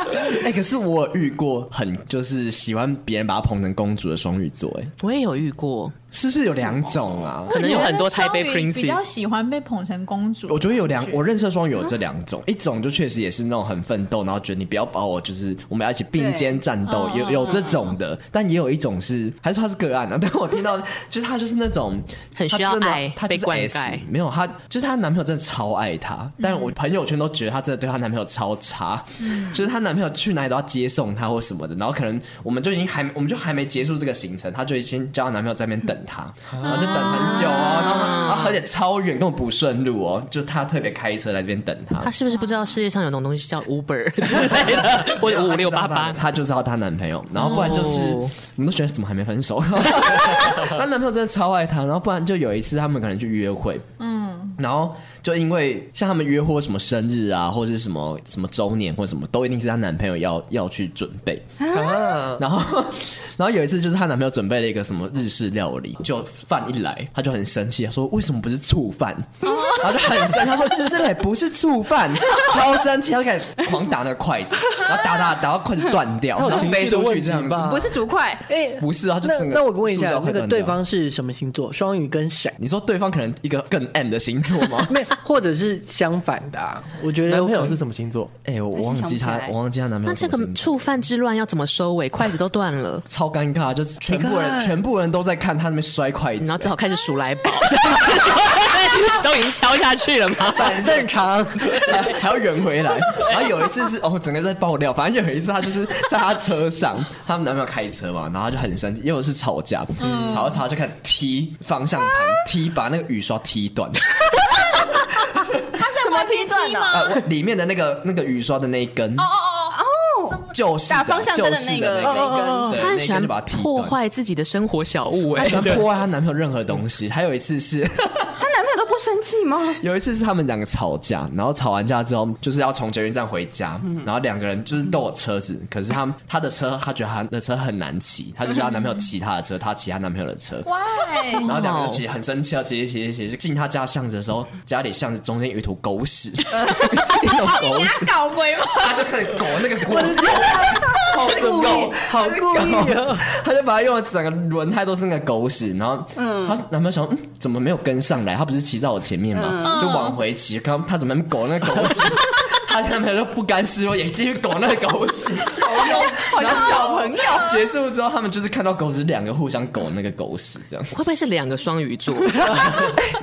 哎、可是我有遇过很就是喜欢别人把她捧成公主的双鱼座，哎， 我也有遇过，是不是有两种啊？可能有很多台北我觉得双鱼比较 princess。喜欢被捧成公主。我觉得有两，我认识的双鱼有这两种，一种就确实也是那种很奋斗，然后觉得你不要把我，就是我们要一起并肩战斗，有有这种的，但也有一种是，还是他是个案啊。 但我听到就是他就是那种很需要她真的爱她就是被灌 S，溉没有她就是她男朋友真的超爱她，但我朋友圈都觉得她真的对她男朋友超差，就是她男朋友去哪里都要接送她或什么的，然后可能我们就已经还我们就还没结束这个行程，她就已经叫她男朋友在那边等她，然后就等很久哦，然后然后而且超远，根本不顺路哦，就她特别开车来这边等她。他是不是不知道世界上有种东西叫 Uber 之 类的，或者五六八八？她就知道她男朋友，然后不然就是、哦你们都觉得怎么还没分手？她男朋友真的超爱她，然后不然就有一次他们可能去约会，嗯，然后就因为像他们约会什么生日啊，或者是什么什么周年或什么，都一定是她男朋友要要去准备，然后， 然后有一次就是她男朋友准备了一个什么日式料理，就饭一来，她就很生气，她说为什么不是醋饭？然后就很生气，她说日式料理不是醋饭， 超生气，她就开始狂打那个筷子，然后打打打到筷子断掉，然后飞出去这样子。不是竹筷，哎不是啊就那整个那我问一塑下胶，那快个断对掉方是什么星座？双鱼跟闪，？你说对方可能一个更 M 的星座 吗没有，或者是相反的啊？我觉得男朋友可能是什么星座？哎、我忘记还她是想不起来，我忘记她男朋那友什这么星座。个触犯之乱要怎么收尾？筷子都断了，超尴尬，就是全部人全部人都在看她那边摔筷子然后，只好开始数来 宝，都已经敲下去了嘛。很正常。 还要圆回来。然后有一次是哦，整个在爆料，反正有一次她就是 在她车上，她男朋友开车嘛，然后她就很生气，又是吵架，吵着吵着就开始踢方向盘，踢把那个雨刷踢断，他是怎么劈断的？呃，我里面的那个那个雨刷的那一根，哦哦哦，就是打方向灯就的是那的哦个那那个。根，对她很那一喜根欢就把它踢破断坏自己的生活小物、她哎，喜欢破坏她男朋友任何东西。还有一次是，她男朋友都不生气吗？有一次是他们两个吵架，然后吵完架之后就是要从捷运站回家，然后两个人就是都有车子，可是他们他的车，他觉得他的车很难骑，他就叫她男朋友骑他的车，她骑她男朋友的车。喂，然后两个人骑很生气，要骑骑骑骑，就进他家巷子的时候，家里巷子中间有一坨狗屎，一坨狗屎，搞鬼吗？他就开始狗那个狗，好故意好故意啊他就把它用了整个轮胎都是那个狗屎，然后，嗯，他男朋友想，嗯，怎么没有跟上来？他不是骑在我前面吗？就往回骑，看到他怎么狗那个狗屎，他男朋友就不甘示弱，也继续狗那个狗屎，好用，好像小朋友。结束之后，他们就是看到狗屎，两个互相狗那个狗屎，这样会不会是两个双鱼 座？